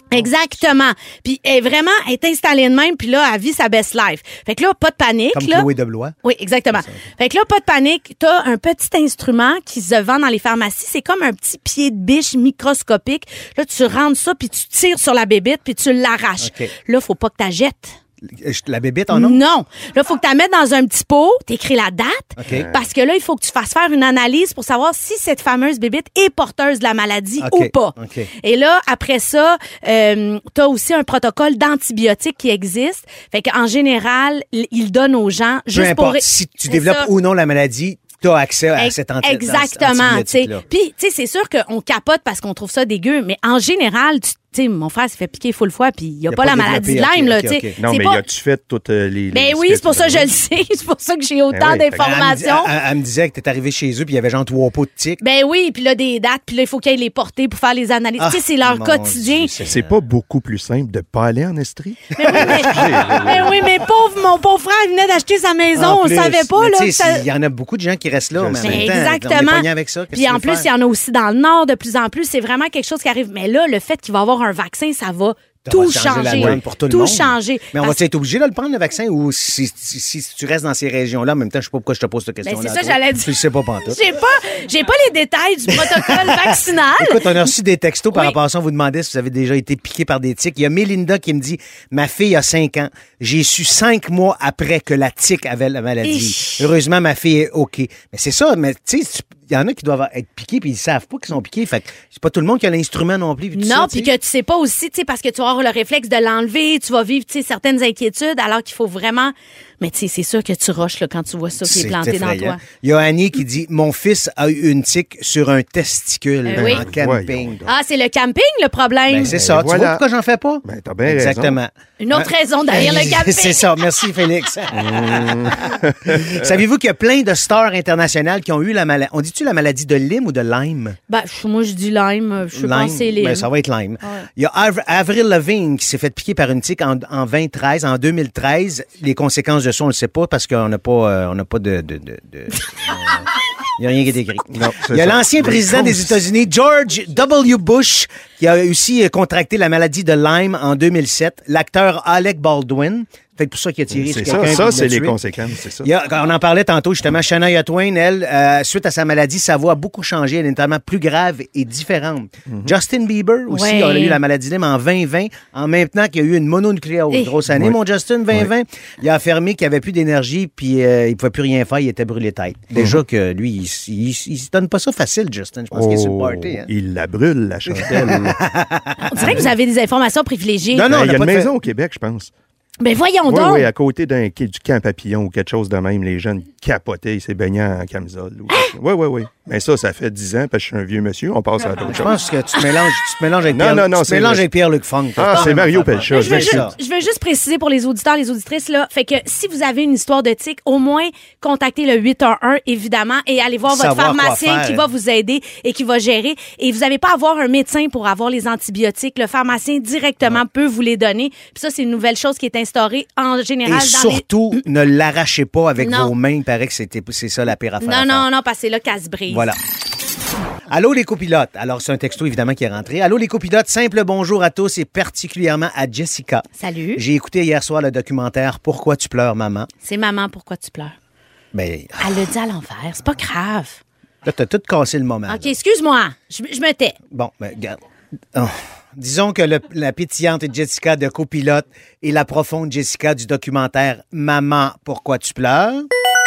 Exactement. Puis elle est vraiment elle est installée de même, puis là, elle vit sa best life. Fait que là, pas de panique. Comme là. Chloé de Blois. Oui, exactement. Fait que là, pas de panique. T'as un petit instrument qui se vend dans les pharmacies. C'est comme un petit pied de biche microscopique. Là, tu rentres ça, puis tu tires sur la bébite, puis tu l'arraches. OK. Ah Là, faut pas que tu jettes. Euh, La bébête en nom? Non. Là, faut que tu la mettes dans un petit pot, t'écris la date, OK. parce que là, il faut que tu fasses faire une analyse pour savoir si cette fameuse bébite est porteuse de la maladie OK. ou pas. OK. Et là, après ça, euh, tu as aussi un protocole d'antibiotiques qui existe. Fait qu'en général, il- il donne aux gens Peu juste importe pour... si tu C'est développes ça. ou non la maladie, tu as accès à Ex- cette anti Exactement, tu sais. antibiotique-là. Puis, tu sais, c'est sûr qu'on capote parce qu'on trouve ça dégueu, mais en général, tu tu sais, mon frère s'est fait piquer full fois, puis il n'y a, pas, la développé, maladie de ok, Lyme, là, ok, tu sais. ok. Non, C'est mais pas- y a-tu fait toutes euh, les. Ben les- oui, c'est pour ça que je le Ben sais, c'est pour ça que j'ai autant oui, fait que- Elle me dis- d'informations. Elle, elle me disait que t'es arrivé chez eux, puis il y avait genre trois pots de tic. Ben oui, puis là, des dates, puis là, il faut qu'elle les porter pour faire les analyses. Ah, tu sais, c'est leur quotidien. C'est pas beaucoup plus simple de pas aller en Estrie? Mais oui, mais, mais Ben oui, mais pauvre, mon pauvre frère, il venait d'acheter sa maison, on le savait pas, là. que ça- Il y en a beaucoup de gens qui restent là, mais en sais. même Mais temps, on est exactement. pognés avec ça. qu'est-ce Puis que en tu veux plus, il y faire? en a aussi dans le Nord de plus en plus. C'est vraiment quelque chose qui arrive. Mais là, le fait qu'il va avoir un vaccin, Ça ça va va tout changer la changer. donne pour tout, le monde. changer. Mais on Parce- va être obligé de le prendre, le vaccin, ou si, si- si tu restes dans ces régions-là, en même temps, je sais pas pourquoi je te pose cette Ben, question-là. c'est ça, toi. j'allais dire. Tu le sais pas, pantoute. J'ai pas, j'ai pas les détails du protocole vaccinal. Écoute, on a reçu des textos par Oui. rapport à ça. On vous demandait si vous avez déjà été piqué par des tiques. Il y a Melinda qui me dit Ma fille a 5 ans. J'ai su 5 mois après que la tique avait la maladie. Ich. Heureusement, ma fille est OK. Mais c'est ça, mais tu sais, tu- il y en a qui doivent être piqués puis ils savent pas qu'ils sont piqués. Fait que c'est pas tout le monde qui a l'instrument non plus. puis tout Non, ça, puis tu sais. que tu sais pas aussi, tu sais, parce que tu vas avoir le réflexe de l'enlever, tu vas vivre, tu sais, certaines inquiétudes, alors qu'il faut vraiment. Mais tu sais, c'est sûr que tu roches là, quand tu vois ça qui est C'est planté dans effrayant. toi. Il y a Annie qui dit Mon fils a eu une tique sur un testicule Euh, oui. en camping. Ah, c'est le camping le problème. Ben, c'est ça. Tu voilà. vois pourquoi j'en fais pas? Ben, t'as bien raison. Exactement. Une autre raison derrière le camping. C'est ça, merci Félix. Mm. Savez-vous qu'il y a plein de stars internationales qui ont eu la maladie. On dit-tu la maladie de Lyme ou de Lyme? Ben, je- moi, je dis lime, je Lyme, pense que c'est les. ben, ça va être Lyme. Il y a Av- Avril Lavigne qui s'est fait piquer par une tique en, en 2013, en 2013. Les conséquences de ça, on ne le sait pas parce qu'on n'a pas, euh, on n'a pas de. de- de- de- Il n'y a rien qui est écrit. c'est Il y a ça. l'ancien Les président des cons- États-Unis, George W. Bush, qui a aussi euh, contracté la maladie de Lyme en 2007. L'acteur Alec Baldwin, peut-être pour ça qu'il a tiré sur C'est ça, quelqu'un ça qui l'a c'est les tué. conséquences, c'est ça. Il y a- on en parlait tantôt, justement, Shania Twain, elle, euh, suite à sa maladie, sa voix a beaucoup changé, elle est notamment plus grave et différente. Mhm. Justin Bieber aussi Ouais. a eu la maladie de Lyme en 2020, en même temps qu'il y a eu une mononucléose. Eh. Grosse année, mon Justin, 2020. Il a affirmé qu'il avait plus d'énergie, puis euh, il pouvait plus rien faire, il était brûlé tête. Mhm. Déjà que lui, il, s- il s- il se donne pas ça facile, Justin. Je pense qu'il est sur le Oh, party. hein. Il la brûle, la chandelle. On dirait que vous avez des informations privilégiées. Non, non, Ben, on il y n'a a pas une de- maison au Québec, je pense. Ben voyons Oui, donc. oui, à côté d'un quai du camp papillon ou quelque chose de même, les jeunes capotaient, ils s'est baignaient en camisole. ou- Oui, oui, oui. Mais ça, ça fait 10 ans, parce que je suis un vieux monsieur, on Ah, passe à ben, d'autres Je choses. pense que tu te mélanges, tu te mélanges avec Non, Pierre, non, non, tu te c'est mélanges vrai. avec Pierre-Luc Funk. Ah, c'est Mario Pelcha, Je je Je veux, m'excuse. ça. juste, je veux juste préciser pour les auditeurs, les auditrices, là, fait que si vous avez une histoire de tic, au moins contactez le 811, évidemment, et allez voir votre Savoir quoi pharmacien faire. qui va vous aider et qui va gérer. Et vous n'avez pas à avoir un médecin pour avoir les antibiotiques. Le pharmacien directement peut vous les donner. Puis ça, c'est une nouvelle chose qui est instaurée en général Et dans les... surtout, ne l'arrachez pas avec Non. vos mains. Il paraît que c'était- c'est ça la pire affaire. à Non, faire. non, non, parce que c'est là qu'elle se brise. Voilà. Allô les copilotes. Alors c'est un texto évidemment qui est rentré. Allô les copilotes, simple bonjour à tous et particulièrement à Jessica. Salut. J'ai écouté hier soir le documentaire Pourquoi tu pleures maman. C'est maman, pourquoi tu pleures? Ben Elle le dit à l'envers. C'est pas grave. là t'as tout cassé le moment. OK, là. excuse-moi. Je, je me tais. Bon, ben regarde. Oh. Disons que le- la pétillante Jessica de copilote et la profonde Jessica du documentaire Maman, pourquoi tu pleures,